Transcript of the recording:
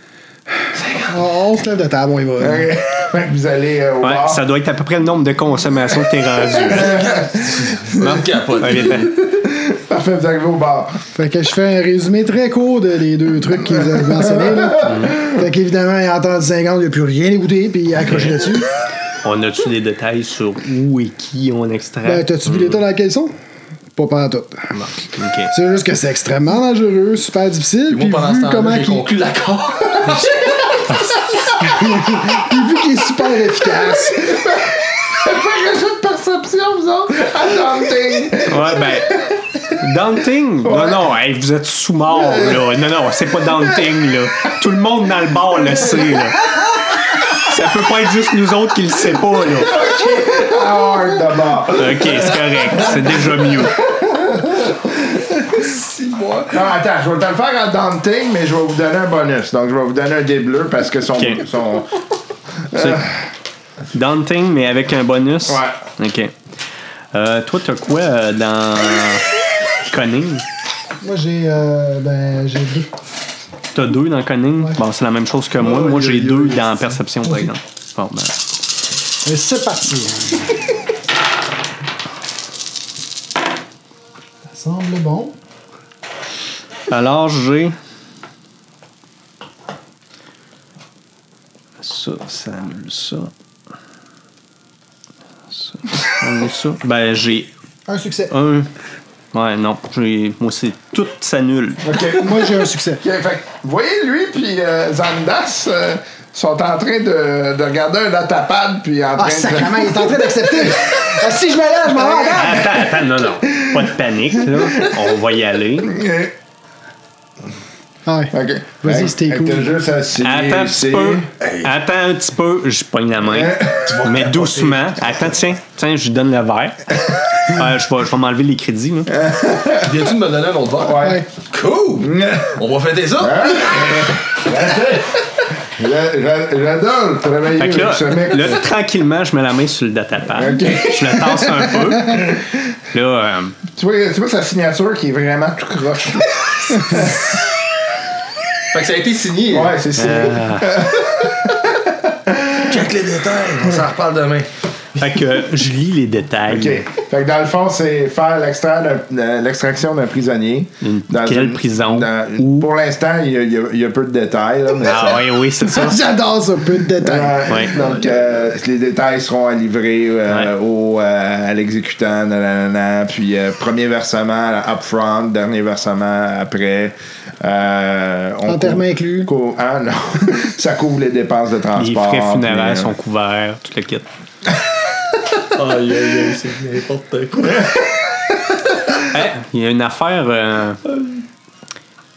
On, on se lève de table, on y va. Fait que Vous allez euh, au Ouais, bar. ça doit être à peu près le nombre de consommations que t'es rendu. Non, capote. Honnêtement. Parfait, vous arrivez au bar. Fait que je fais un résumé très court de les deux trucs qu'ils avaient mentionnés. là. Fait qu'évidemment, il entend 50, il n'a plus rien écouté, puis il a accroché là-dessus. On a-tu des détails sur où et qui on extrait? Ben, t'as-tu vu l'état dans lequel ils sont? Pas pantoute. Ok. C'est juste que c'est extrêmement dangereux, super difficile. Moi, Puis pendant ce vu comment temps-là, j'ai qu'il- conclu l'accord. puis vu qu'il est super efficace. Fait que jeu de perception, vous autres. Attendez. Ouais, ben. Daunting? Non, non, hey, vous êtes sous-mort, là. Non, non, c'est pas Daunting, là. Tout le monde dans le bar le sait, là. Ça peut pas être juste nous autres qui le sait pas, là. Hard de bar. Ok, c'est correct. C'est déjà mieux. Non, attends, je vais te le faire en daunting, mais je vais vous donner un bonus. Donc, je vais vous donner un dé bleu parce que son. Ok. son C'est Daunting, mais avec un bonus. Ouais. Ok. Euh, toi, t'as quoi euh, dans. Conning? Moi, j'ai. euh, ben, j'ai deux. T'as deux dans Conning? Bon, c'est la même chose que moi. Moi, j'ai deux dans Perception, par exemple. Bon, ben. Mais c'est parti. Ça semble bon. Alors, j'ai. Ça, ça annule ça. Ça, ça annule ça. Ben, j'ai Un succès. Ah. un. Ouais, non. j'ai- Moi, c'est tout s'annule. OK. Moi, j'ai un succès. OK, fait que, vous voyez, lui puis euh, Zandas euh, sont en train de, de regarder un datapad puis en train Ah, sacrément, de. il est en train d'accepter. Ah, si je me lève, je m'en vais. regarde. Attends, attends, non, non. Pas de panique, là. On va y aller. Ah, Ouais. OK. Vas-y, Fait que- c'était fait que cool. t'as juste à signer Attends un ici. petit peu. Attends un petit peu. Je pogne la main. Mais doucement. Attends, tiens. Tiens, je lui donne le verre. Euh, je vais, je vais m'enlever les crédits, là. Viens-tu de me donner un autre verre? Ouais. Cool! On va fêter ça! J'a- J'adore travailler Fait avec que là, ce mec. là, tranquillement, je mets la main sur le datapad. Ok. Je le tasse un peu. Là, euh, Tu vois, tu vois sa signature qui est vraiment tout croche. Fait que ça a été signé. Ouais, c'est ça. Euh, Check les détails. On s'en reparle demain. Fait que euh, je lis les détails. OK. Fait que dans le fond, c'est faire l'extrait d'un- euh, l'extraction d'un prisonnier. Une- quelle prison? dans- Où? Pour l'instant, il y, a- il y a- il y a peu de détails. là, mais Ah oui, oui, c'est ça. J'adore ça, peu de détails. Euh, Ouais. Donc, euh, les détails seront à livrer euh, Ouais. au, euh, à l'exécutant, nanana, puis euh, premier versement là, upfront, dernier versement après. Euh, on Enterrement cou- inclus. cou- ah non, ça couvre les dépenses de transport. Les frais puis, euh, funéraires sont couverts, tout le kit. Aïe, aïe, aïe, c'est n'importe quoi. Hey, Il y a une affaire. euh,